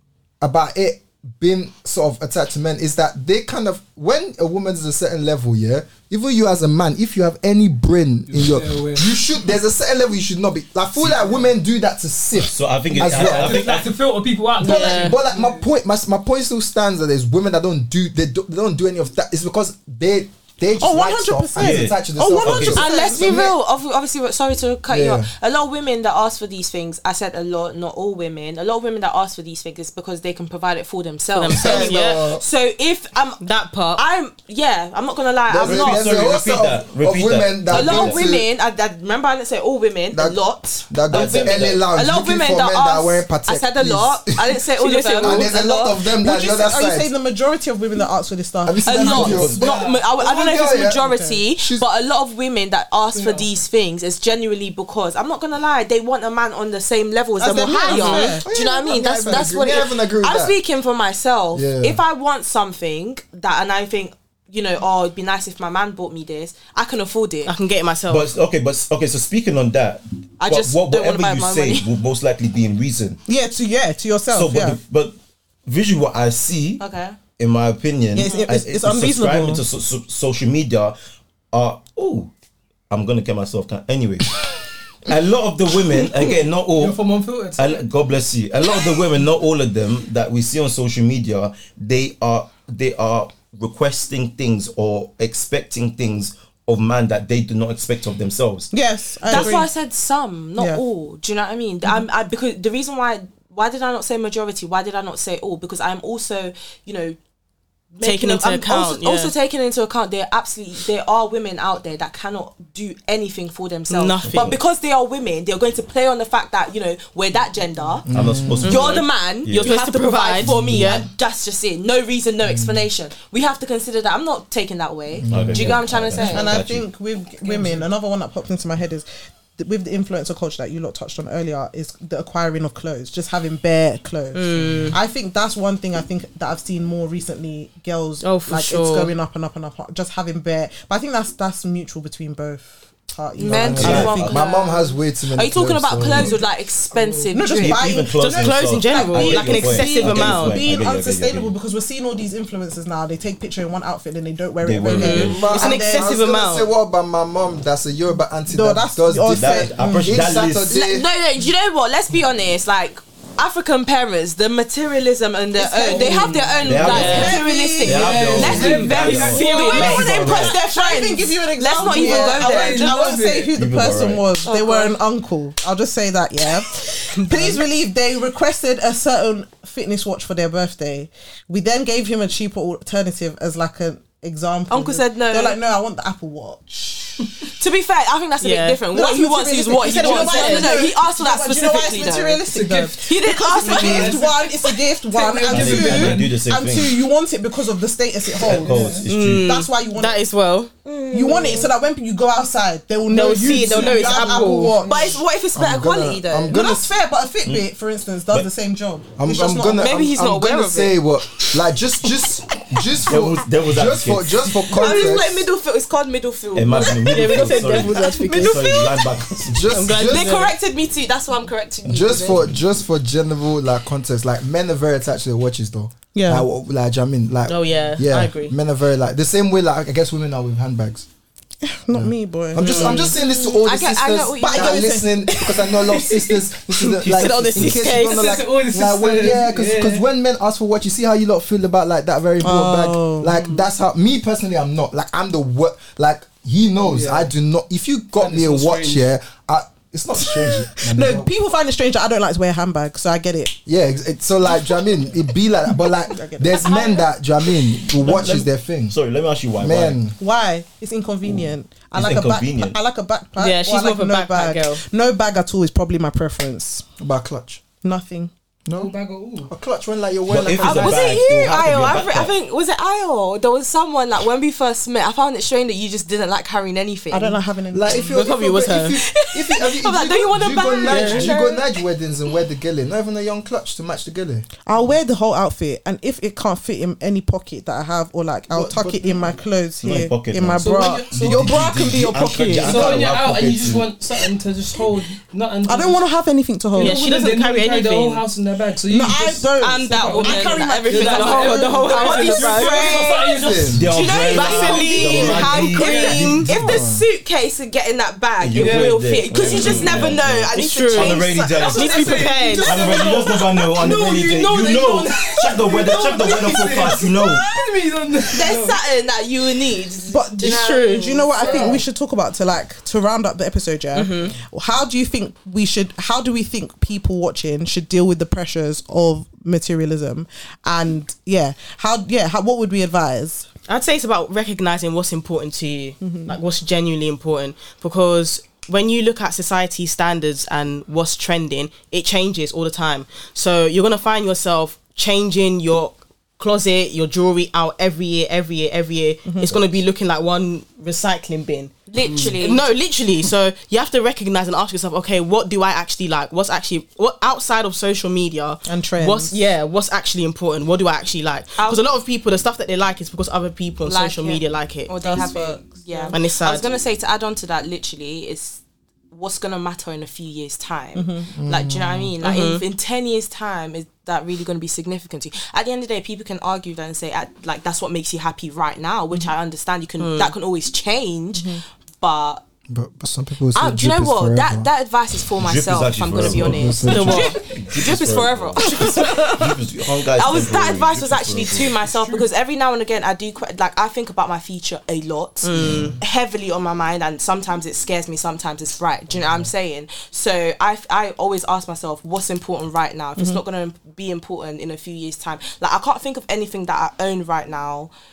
about it being sort of attached to men is that they kind of when a woman's a certain level, yeah, even you as a man, if you have any brain in your, stay away. you should. There's a certain level you should not be. Like, I feel like women do that to sift. So I think it, As I, well. I think Like to filter people out. But, like, but like my point, my, my point still stands that there's women that don't do they, do, they don't do any of that. It's because they they just Oh, like stuff and 100%. it's attached to Oh, themselves. 100%. And let's be real. ob- Obviously, we're- sorry to cut you Mm-hmm. Yeah. off. A lot of women that ask for these things, I said a lot, not all women. A lot of women that ask for these things is because they can provide it for themselves. themselves, yeah. So if I'm, That part. I'm, yeah, I'm not gonna lie, There's Uh, I'm a- not. there's a Sorry, whole repeat set of- that. of Repeat that. women that A lot of go to- women. I, I remember I didn't say all women. That- a lot. that go of to women LA that- lounge A lot of looking women for that men that wear ask. Patek. I said a please. lot. I didn't say all didn't of say them. and there's a lot of them Would that you know say, that are you saying side. the majority of women that ask for this stuff? Have you seen a that lot, video? not, ma- I, I don't know if Yeah, it's Oh yeah. majority, She's- but a lot of women that ask for these things is genuinely because I'm not gonna lie, they want a man on the same level as As them or them, yeah, higher. yeah. Do you know what I Yeah, mean? That's I that's agree. what it Yeah, is. I agree with I'm that. speaking for myself. Yeah. If I want something that, and I think you know, oh, it'd be nice if my man bought me this, I can afford it. I can get it myself. But okay, but okay. So speaking on that, I but just what, don't wanna whatever buy you my say money. will most likely be in reason. Yeah, to yeah, to yourself. So, but, yeah. the- but visually, what I see, Okay. in my opinion, Yeah, it's- it's- I- it's unreasonable. Subscribing to so, so- social media are oh, I'm gonna get myself can anyway. a lot of the women, again, not all. You're from unfiltered. a lo- God bless you. A lot of the women, not all of them, that we see on social media, they are they are requesting things or expecting things of man that they do not expect of themselves. yes, I That's agree. why I said some, not Yeah. all. Do you know what I mean? I'm, I because the reason why why did I not say majority? Why did I not say all? Because I'm also, you know, making- Taking into I'm account, Also, yeah. also taking into account, there are absolutely there are women out there that cannot do anything for themselves. Nothing. But because they are women, they're going to play on the fact that you know we're that gender. I'm not supposed to. You're the man. You're You're Mm. supposed supposed to to provide, provide. for me. Yeah. And that's just it. No reason, no explanation. We have to consider that. I'm not taking that away. Do you get what I'm trying to say? and I Got you. think with women, another one that popped into my head is th- with the influencer culture that you lot touched on earlier is the acquiring of clothes, just having bare clothes. Mm. I think that's one thing I think that I've seen more recently. Girls, Oh, for like it's sure. going up and up and up, just having bare. But I think that's that's mutual between both parties. Men Yeah, do I want think- clothes. my mom has way too many. Are you talking clothes, about so- clothes with like expensive? No, just trips? buying Just clothes in general, I get like an your point. excessive I get your amount. point. I get your- I being get your- I get your- unsustainable because we're seeing all these influencers now. They take picture in one outfit and they don't wear They it. wear again. it. But It's an I was excessive gonna amount. Say what about my mom? That's a Yoruba auntie No, that that's does your this. set. That, I appreciate Each that list. Saturday, Le- no, no. You know what? Let's be honest. Like African parents, the materialism and their own, they have their own They have like their own. materialistic. They have their own. Let's They be have very their own. serious. The way they want to They impress their Shall I even friends. give you an Let's example? not even Yeah, go I there. won't, I won't say who the People are person right. was. Oh, they were God. an uncle. I'll just say that, yeah. Please believe they requested a certain fitness watch for their birthday. We then gave him a cheaper alternative as like an example. Uncle said no. They're like, no, I want the Apple Watch. To be fair, I think that's a Yeah. bit different. No, what he it's wants is materialistic. what He he, said, you know wants. why No, it's no, no. He asked for that But do you know why it's specifically. though. materialistic though? He didn't ask for It's it. one, it's a gift. One and I do- two, I do the same and thing. two. You want it because of the status That it codes, holds. it's Mm. true. That's why you want That it. is well. You want it so that when you go outside, they will know They'll you see it, they'll too. know it's You have Apple. Watch. But it's, what if it's better I'm gonna- quality though? I'm No, gonna- that's fair, but a Fitbit, for instance, does the same job. Hmm. I'm, It's just I'm not- gonna. maybe I'm- he's I'm not aware gonna of it. say what, like, just, just, just for, There was- there was just for, advocates. just for I mean, it's like context. middle field. It's called middle field. Imagine yeah, we don't say devil's advocate. Sorry, linebacker. Just, They just, corrected me too. That's why I'm correcting you. just for, just for general like context. Like, men are very attached to their watches, though. Yeah. Like, what- like do you know what I mean, like, Oh yeah, yeah, I agree. Men are very like the same way. Like, I guess women are with handbags. not me, boy. I'm just, I'm just saying this to all I the get- I sisters get what you that mean. are listening because I know a lot of sisters. This is the, You like, said all the in case you sisters. don't know, like, Sisters, all the like, when, sisters. yeah, because Yeah. when men ask for what, you see how you lot feel about like that very broad Oh. bag. Like that's how me personally, I'm not like I'm the what like he knows I do not. If you got And me a it's not watch, strange. yeah, I, it's not strange. No, people find it strange that I don't like to wear handbags, so I get it. Yeah, it's, it's so like, do you know what I mean? It be like, that, but like, there's men that, do you know what I mean? Who watches their thing. Sorry, let me ask you why. men, Why? It's inconvenient. I It's like a inconvenient. back. I like a backpack. Yeah, or she's I like more of a backpack girl. No bag at all is probably my preference. about clutch. Nothing. All No, bag at all. a clutch when like you're Why? wearing. But if Like, it's a- a was bag, it you, will have to be a Ayo? I, thi- I backpack. think was it Ayo? There was someone like when we first met. I found it strange that you just didn't like carrying anything. I don't like having any. like if you're But probably if was you're- her. If you, if you, have you, if I'm like, go- don't you want a do Go bag? Nige, do you go Yeah. Nige weddings and wear the gilly? Not even a young clutch to match the gilly. I'll wear the whole outfit, and if it can't fit in any pocket that I have, or like I'll But- tuck but- it in my clothes Not in here, pocket, in my no. So bra. when you- so- your bra can be your I'm pocket. trying- I'm So trying when to you're wrap out and you just pockets. want something to just hold, nothing. I don't want to have anything to hold. Yeah, she doesn't carry The whole anything. house in their bag. So you No, I just, don't. And that woman, I carry my everything, Yeah, the that whole, woman. the whole house in the bag. They are Do you know very Vaseline, loud. hand They- cream? they- If the suitcase and get in that bag, You it wear will it fit because there. you just Yeah. never know. I need It's to true. change. On a rainy some- day. That's Need what to I'm be saying. prepared. Just- And when you just never know on No, any you day, know you they know. don't. Check the weather, check the weather forecast, you know. There's something that you need. But Do you know what it's I true. mean? Do you know what I think we should talk about to like to round up the episode? Yeah. How do you think we should? How do we think people watching should deal with the pressures of materialism? And yeah, how yeah, how, what would we advise? I'd say it's about recognizing what's important to you, like what's genuinely important, because when you look at society standards and what's trending, it changes all the time. So you're gonna find yourself changing your closet, your jewelry out every year, every year, every year. It's gonna be looking like one recycling bin. Literally. Mm. No, literally. So you have to recognize and ask yourself, okay, what do I actually like? What's actually what outside of social media And trends. What's yeah? What's actually important? What do I actually like? Because a lot of people, the stuff that they like is because other people on Like social it. media like it. or they have it. Yeah. And it's I was sad. gonna say to add on to that, literally, it's what's gonna matter in a few years' time. Like, do you know what I mean? Like, in, in ten years' time, is that really gonna be significant to you? At the end of the day, people can argue that and say, at, like, that's what makes you happy right now, which I understand. You can that can always change, but. But, but some people say I, Ah, do you know what? That that advice is for Drip is myself. If actually I'm going to be forever. honest, The what? drip is forever. Drip is- hunger is I was that temporary. advice Drip was is actually forever. to myself because every now and again I do quite like I think about my future a lot, heavily on my mind, and sometimes it scares me, sometimes it's right. Do you know what I'm saying? So I I always ask myself what's important right now. If it's not going to be important in a few years time, like I can't think of anything that I own right now.